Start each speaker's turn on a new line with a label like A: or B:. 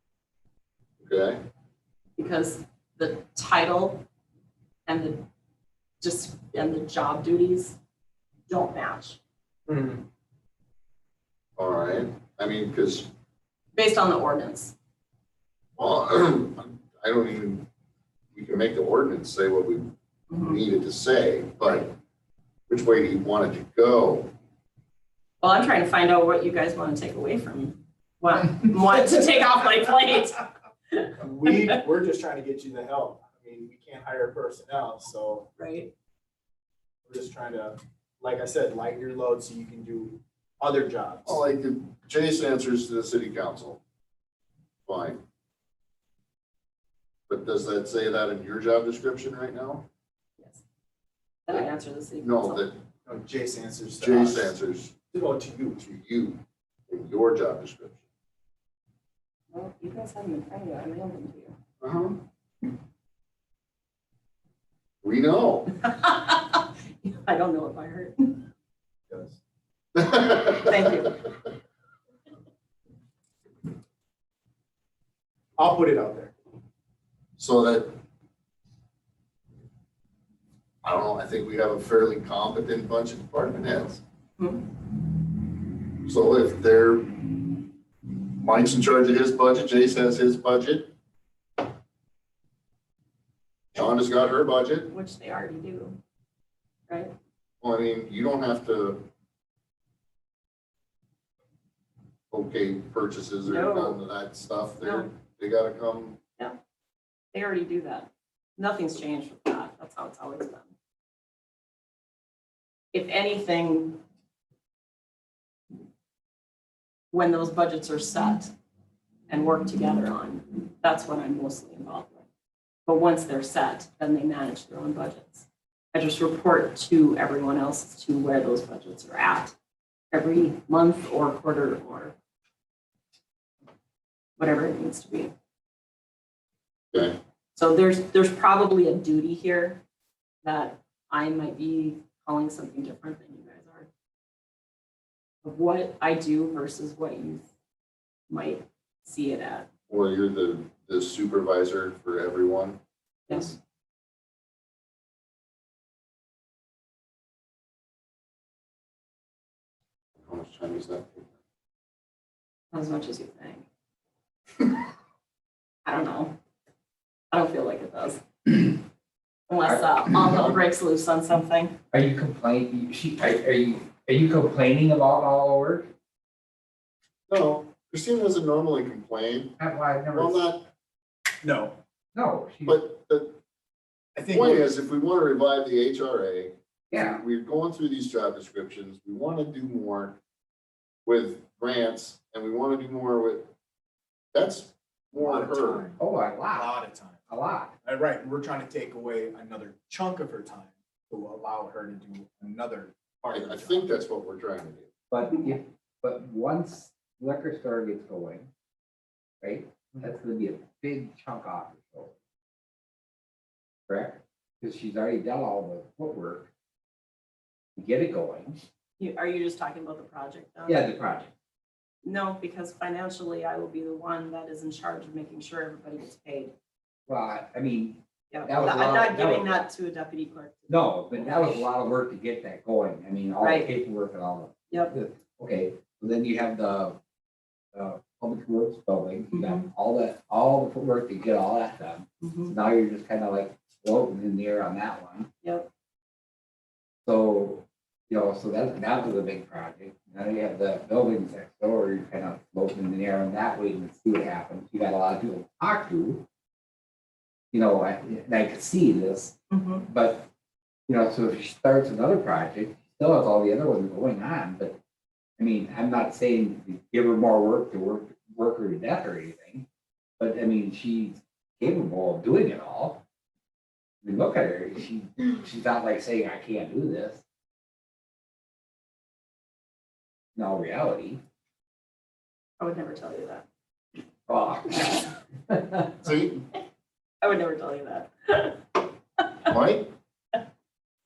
A: Okay,
B: Because the title and the just, and the job duties don't match
C: Hmm.
A: all right. I mean, because,
B: based on the ordinance.
A: well, I don't even, we can make the ordinance say what we needed to say, but which way do you want it to go?
B: Well, I'm trying to find out what you guys want to take away from me. What, what to take off my plate.
C: We, we're just trying to get you the help. I mean, we can't hire personnel, so
B: Right.
C: we're just trying to, like I said, lighten your load so you can do other jobs.
A: Well, like, if Jason answers to the city council. Fine. But does that say that in your job description right now?
B: Yes. Did I answer the city
A: No,
B: council?
A: that
C: No, Jace answers to us.
A: Jason answers
C: Oh, to you.
A: to you in your job description.
B: Well, you guys have them in front of you. I mailed them to you.
A: Uh-huh. We know.
B: I don't know if I heard.
C: Yes.
A: Thank
B: you.
C: I'll put it out there.
A: So that. I don't know, I think we have a fairly competent bunch of department heads.
B: Hmm.
A: So if they're, Mike's in charge of his budget, Jason has his budget. John has got her budget,
B: Which they already do. Right?
A: well, I mean, you don't have to. Okay, purchases or
B: No.
A: none of that stuff, they're,
B: No.
A: they gotta come,
B: They already do that. Nothing's changed with that. That's how it's always been. If anything, when those budgets are set and worked together on, that's what I'm mostly involved with. But once they're set, then they manage their own budgets. I just report to everyone else as to where those budgets are at every month or quarter or whatever it needs to be.
A: okay?
B: So there's, there's probably a duty here that I might be calling something different than you guys are. Of what I do versus what you might see it at.
A: Well, you're the, the supervisor for everyone.
B: Yes.
A: How much time is that?
B: As much as you think. I don't know. I don't feel like it does. Unless, uh, all hell breaks loose on something.
D: Are you complaining, she, are are you, are you complaining about all our work?
A: No, Christine doesn't normally complain.
D: That's why I've
A: Well,
D: never,
A: not,
C: No,
D: no, she,
A: but the
C: I think.
A: point is, if we want to revive the HRA,
D: yeah,
A: we're going through these job descriptions, we want to do more with grants, and we want to do more with, that's more
C: Lot of
A: her.
C: time.
D: oh, a
C: A
D: lot,
C: lot of time.
D: a lot.
C: Uh, Right, we're trying to take away another chunk of her time to allow her to do another part of
A: I,
C: the
A: I
C: job.
A: think that's what we're trying to do.
D: But if, but once liquor store gets going, right,
A: Mm-hmm.
D: that's gonna be a big chunk off her shoulder. Correct? Because she's already done all the footwork to get it going.
B: You, are you just talking about the project though?
D: Yeah, the project.
B: No, because financially I will be the one that is in charge of making sure everybody gets paid.
D: Well, I- I mean,
B: Yeah,
D: That was
B: I'm
D: a lot-
B: not
D: that was-
B: giving that to a deputy clerk.
D: No, but that was a lot of work to get that going. I mean, all the
B: Right.
D: paperwork and all that.
B: Yep.
D: Okay, well, then you have the, uh, public works building, you got all that, all the footwork to get all that done.
B: Mm-hmm.
D: So Now you're just kind of like floating in the air on that one.
B: Yep.
D: So, you know, so that, that was a big project. Now you have the buildings next door, you're kind of floating in the air on that way and see what happens. You got a lot of people to talk to. You know, I, and I could see this,
B: Mhm.
D: but, you know, so if she starts another project, still has all the other ones going on, but, I mean, I'm not saying to give her more work to work, work her to death or anything. But I mean, she's capable of doing it all. I mean, look at her, she, she's not like saying, I can't do this. In all reality,
B: I would never tell you that.
D: fuck.
A: See,
B: I would never tell you that.
A: Mike?